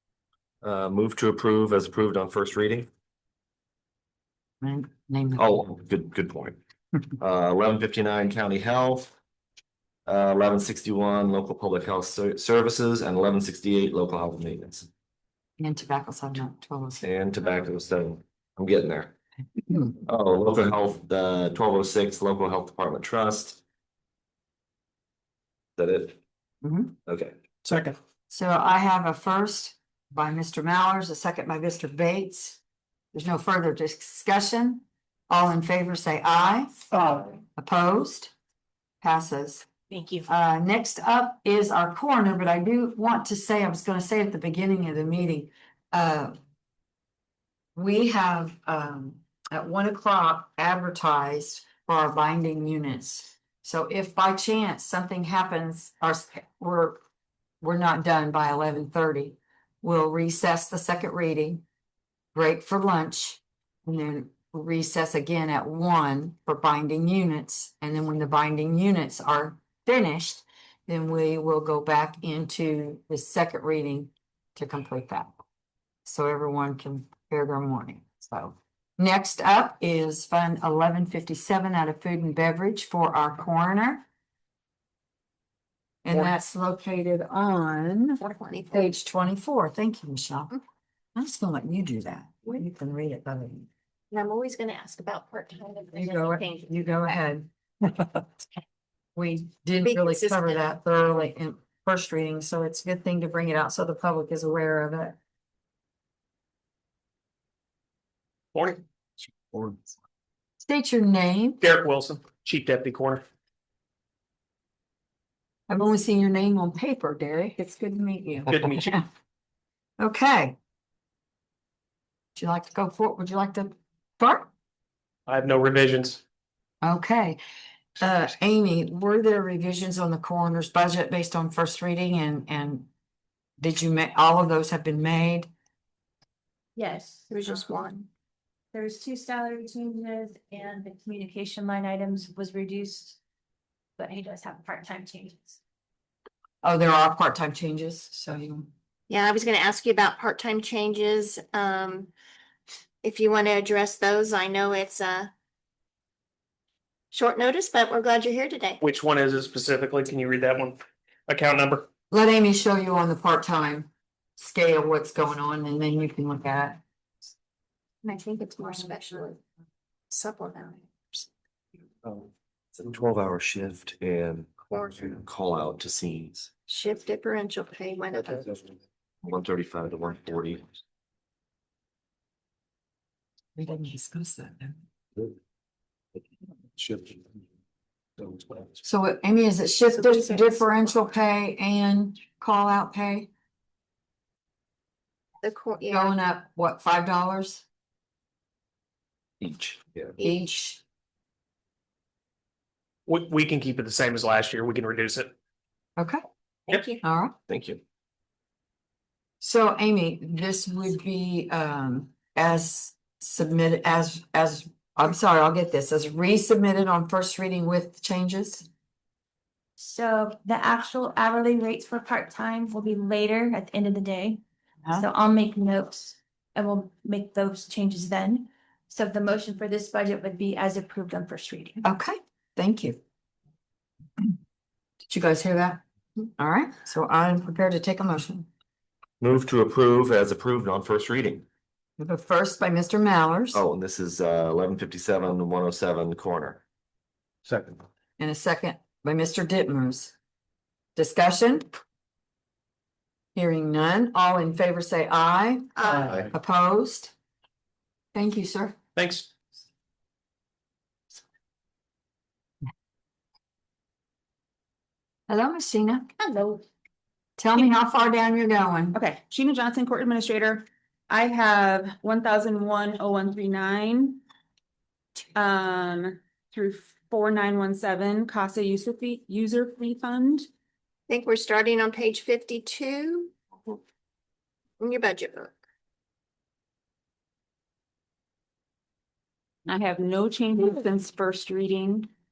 Uh, move to approve as approved on first reading. And name. the- Oh, good, good point. Uh, eleven fifty-nine county health. Uh, eleven sixty-one local public health ser- services and eleven sixty-eight local health maintenance And tobacco, so not twelve oh six. and tobacco, so I'm getting there. Oh, local health, uh, twelve oh six, local health department trust. Is that it? Mm-hmm. Mhm. Okay, Second. So I have a first by Mr. Mallers, a second by Mr. Bates. There's no further discussion. All in favor, say aye. Opposed? Passes. Thank you. Uh, next up is our coroner, but I do want to say, I was gonna say at the beginning of the meeting, uh. We have, um, at one o'clock advertised for our binding units. So if by chance something happens, our, s- we're, we're not done by eleven thirty. We'll recess the second reading, break for lunch, and then recess again at one for binding units. And then when the binding units are finished, then we will go back into the second reading to complete that. So everyone can hear their morning, so. Next up is Fund eleven fifty-seven out of food and beverage for our coroner. And Four. that's located on Four twenty-four. Mm-hmm. page twenty-four. Thank you, Michelle. I'm just gonna let you do that. You can read it, but And I'm always gonna ask about part-time. if there's you go, anything. you go ahead. We Be didn't really cover consistent. that thoroughly in first reading, so it's a good thing to bring it out so the public is aware of it. Morning, State your name. Derek Wilson, Chief Deputy Coroner. I've only seen your name on paper, Derek. It's good to meet you. Good to meet you. Okay. Would you like to go for, would you like to start? I have no revisions. Okay, uh, Amy, were there revisions on the coroner's budget based on first reading and, and did you make, all of those have been made? Yes. There was just um, one. There was two salary changes and the communication line items was reduced. But he does have part-time changes. Oh, there are part-time changes, so you, Yeah, I was gonna ask you about part-time changes. Um, if you want to address those, I know it's a short notice, but we're glad you're here today. Which one is it specifically? Can you read that one? Account number? let Amy show you on the part-time scale what's going on and then you can look at it. And I think it's more special supplemental. um, it's a twelve-hour shift and Morning. call out to scenes. Shift differential pay went up. One thirty-five to one forty. We didn't discuss that then. Shift. So uh, Amy, is it shift di- differential pay and call-out pay The court, yeah, going up, what, five dollars Each, yeah. each? We, we can keep it the same as last year. We can reduce it. Okay, thank you. all right. Thank you. So Amy, this would be um as submitted as as, I'm sorry, I'll get this, as resubmitted on first reading with changes? So the actual hourly rates for part-time will be later at the end of the day. Huh? So I'll make notes and we'll make those changes then. So the motion for this budget would be as approved on first reading. Okay, thank you. Did you guys hear that? All right, so I'm prepared to take a motion. Move to approve as approved on first reading. The first by Mr. Mallers. Oh, and this is uh eleven fifty-seven, one oh seven corner. Second. And a second by Mr. Ditmer's. Discussion? Hearing none, all in favor say aye, Uh, opposed? Thank you, sir. Thanks. Hello, Miss Sheena. Hello. Tell me how far down you're going. Okay, Sheena Johnson, Court Administrator. I have one thousand one oh one three nine. Um, through four nine one seven CASA user fee, user fee fund. I think we're starting on page fifty-two. In your budget book. I have no changes since first reading.